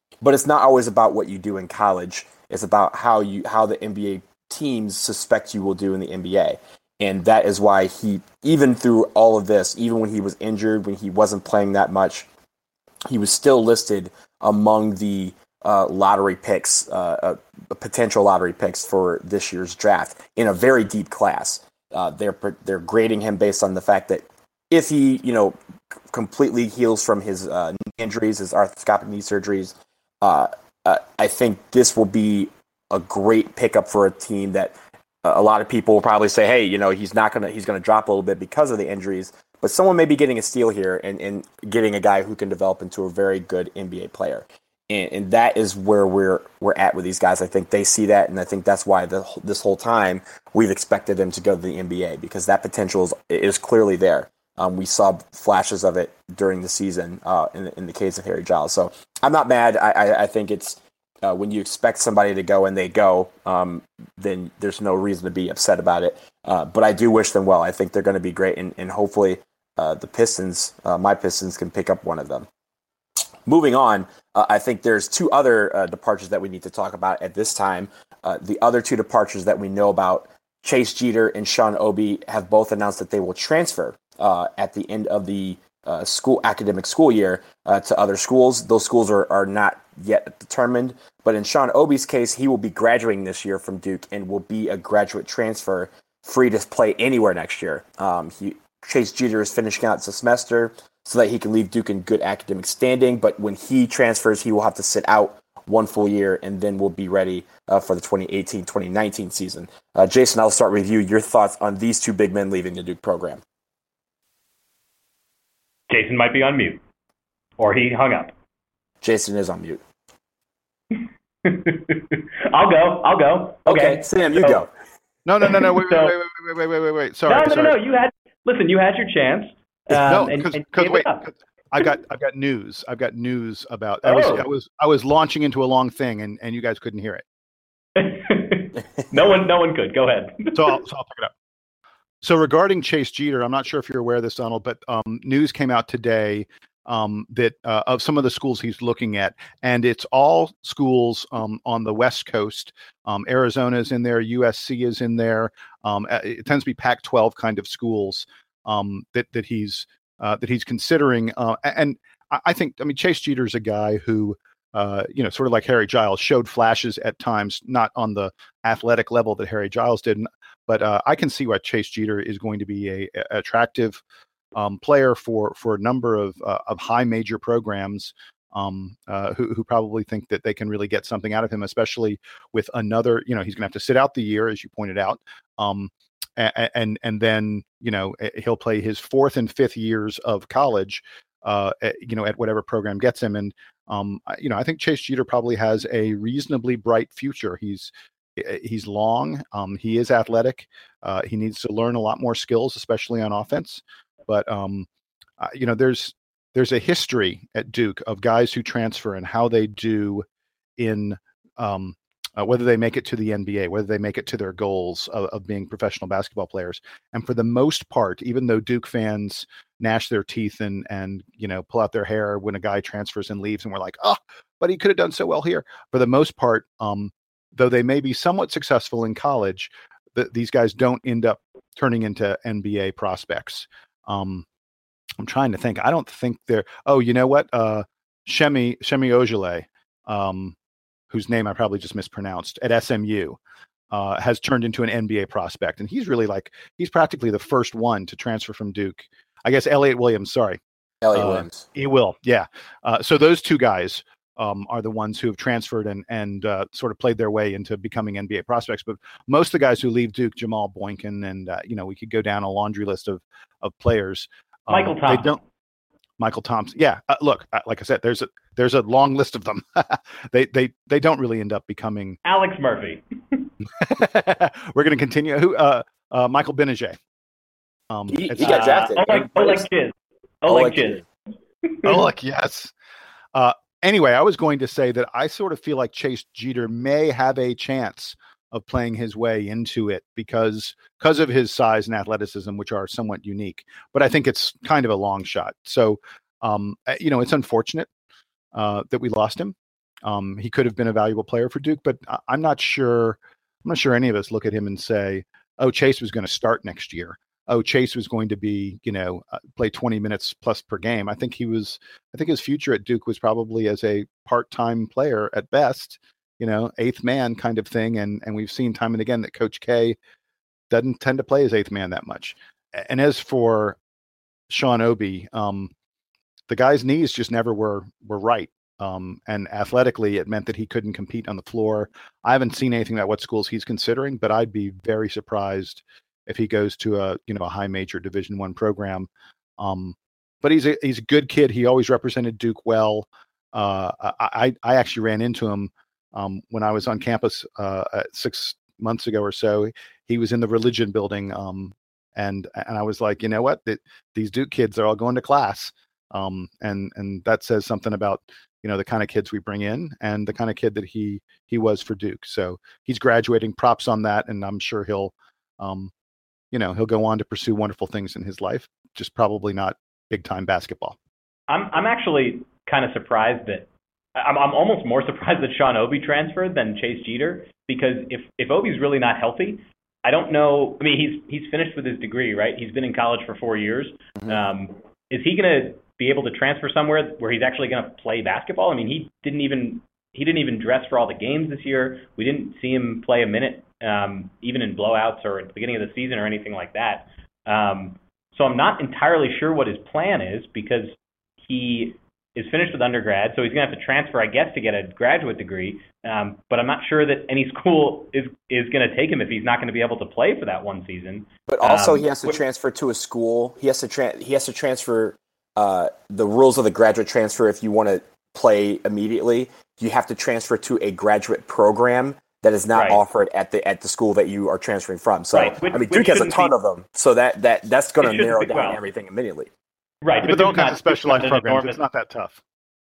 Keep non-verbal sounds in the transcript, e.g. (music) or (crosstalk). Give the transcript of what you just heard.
But it's not always about what you do in college. It's about how you how the NBA teams suspect you will do in the NBA. And that is why he, even through all of this, even when he was injured, when he wasn't playing that much, he was still listed among the uh, lottery picks, uh, uh, potential lottery picks for this year's draft in a very deep class. Uh, they're they're grading him based on the fact that if he, you know, completely heals from his uh, injuries, his arthroscopic knee surgeries, I think this will be a great pickup for a team that a lot of people will probably say, hey, you know, he's not gonna he's gonna drop a little bit because of the injuries, but someone may be getting a steal here and, and getting a guy who can develop into a very good NBA player. And, and that is where we're we're at with these guys. I think they see that, and I think that's why the, this whole time we've expected them to go to the NBA because that potential is, is clearly there. Um, we saw flashes of it during the season uh, in, in the case of Harry Giles. So I'm not mad. I, I, I think it's uh, when you expect somebody to go and they go, um, then there's no reason to be upset about it. Uh, but I do wish them well. I think they're going to be great, and, and hopefully uh, the Pistons, uh, my Pistons, can pick up one of them. Moving on, uh, I think there's two other uh, departures that we need to talk about at this time. the other two departures that we know about, Chase Jeter and Sean Obi, have both announced that they will transfer at the end of the uh, school academic school year uh, to other schools. Those schools are, are not yet determined, but in Sean Obi's case, he will be graduating this year from Duke and will be a graduate transfer, free to play anywhere next year. Um, he Chase Jeter is finishing out the semester so that he can leave Duke in good academic standing. But when he transfers, he will have to sit out one full year and then will be ready uh, for the 2018-2019 season. Uh, Jason, I'll start with you. Your thoughts on these two big men leaving the Duke program? Jason might be on mute, or he hung up. Jason is on mute. (laughs) I'll go. I'll go. Okay, okay Sam, you so, go. No, no, no, no. Wait, (laughs) so, wait, wait, wait, wait, wait, wait. Sorry. No, no, sorry. no, no. You had listen. You had your chance. Um, no, because wait. I got I got news. I've got news about. I was, oh. I was I was launching into a long thing, and and you guys couldn't hear it. (laughs) no one, no one could. Go ahead. (laughs) so, I'll, so I'll pick it up. So regarding Chase Jeter, I'm not sure if you're aware of this, Donald, but um, news came out today um, that uh, of some of the schools he's looking at, and it's all schools um, on the West Coast. Um, Arizona is in there, USC is in there. It tends to be Pac-12 kind of schools um, that that he's uh, that he's considering. Uh, and I think, I mean, Chase Jeter is a guy who. Uh, you know, sort of like Harry Giles, showed flashes at times, not on the athletic level that Harry Giles did. But uh, I can see why Chase Jeter is going to be a, a attractive um, player for for a number of uh, of high major programs um, uh, who who probably think that they can really get something out of him, especially with another. You know, he's going to have to sit out the year, as you pointed out. Um, and, and and then you know he'll play his fourth and fifth years of college, uh, you know, at whatever program gets him. And um, you know, I think Chase Jeter probably has a reasonably bright future. He's Eh, he's long. Um, he is athletic. Uh, he needs to learn a lot more skills, especially on offense. But um, you know, there's there's a history at Duke of guys who transfer and how they do in um, uh, whether they make it to the NBA, whether they make it to their goals of, of, being professional basketball players. And for the most part, even though Duke fans gnash their teeth and and you know pull out their hair when a guy transfers and leaves, and we're like, oh, but he could have done so well here. For the most part, um, though they may be somewhat successful in college, the, these guys don't end up turning into NBA prospects. Um, I'm trying to think. I don't think they're. Oh, you know what? Uh, Shemi Shemi Ojale, um, whose name I probably just mispronounced at SMU, uh, has turned into an NBA prospect, and he's really like he's practically the first one to transfer from Duke. I guess Elliot Williams. Sorry, Elliot uh, Williams. He will. Yeah. Uh, so those two guys um, are the ones who have transferred and and uh, sort of played their way into becoming NBA prospects. But most of the guys who leave Duke, Jamal Boykin, and uh, you know we could go down a laundry list of of players. Um, Michael Thompson. They don't. Michael Thompson. Yeah, uh, look, uh, like I said, there's a there's a long list of them. (laughs) they they they don't really end up becoming Alex Murphy. (laughs) We're going to continue. Who? Uh, uh, Michael Gbinije. Um, he, he got drafted. Uh, Olek, Olek Czyz. Olek Czyz. Olek, yes. Uh, anyway, I was going to say that I sort of feel like Chase Jeter may have a chance of playing his way into it because because of his size and athleticism, which are somewhat unique. But I think it's kind of a long shot. So, um, eh, you know, it's unfortunate uh, that we lost him. Um, he could have been a valuable player for Duke, but I- I'm not sure. I'm not sure any of us look at him and say, "Oh, Chase was going to start next year." Oh, Chase was going to be, you know, uh, play 20 minutes plus per game. I think he was. I think his future at Duke was probably as a part-time player at best, you know, eighth man kind of thing. And and we've seen time and again that Coach K doesn't tend to play his eighth man that much. And as for Sean Obi, um, the guy's knees just never were were right. Um, and athletically, it meant that he couldn't compete on the floor. I haven't seen anything about what schools he's considering, but I'd be very surprised if he goes to a you know a high major Division One program. Um, but he's a he's a good kid. He always represented Duke well. Uh, I I actually ran into him um, when I was on campus uh, six months ago or so. He was in the religion building, um, and and I was like, you know what, these Duke kids are all going to class, um, and and that says something about you know the kind of kids we bring in and the kind of kid that he he was for Duke. So he's graduating. Props on that, and I'm sure he'll, um, you know, he'll go on to pursue wonderful things in his life. Just probably not big time basketball. I'm I'm actually kind of surprised that I'm I'm almost more (laughs) surprised that Sean Obi transferred than Chase Jeter because if if Obi's really not healthy, I don't know. I mean, he's he's finished with his degree, right? He's been in college for four years. Mm-hmm. Um, is he going to be able to transfer somewhere where he's actually going to play basketball. I mean, he didn't even he didn't even dress for all the games this year. We didn't see him play a minute, um, even in blowouts or at the beginning of the season or anything like that. Um, so I'm not entirely sure what his plan is because he is finished with undergrad, so he's going to have to transfer, I guess, to get a graduate degree. Um, but I'm not sure that any (laughs) school is is going to take him if he's not going to be able to play for that one season. But also, um, he has to transfer to a school. He has to tra- he has to transfer uh, the rules of the graduate transfer, if you want to play immediately, you have to transfer to a graduate program that is not right. offered at the at the school that you are transferring from. So right. which, I mean, Duke has a ton be, of them, so that that that's going to narrow down well. everything immediately. Right, but, but they're all kinds of specialized programs. Enormous, it's not that tough.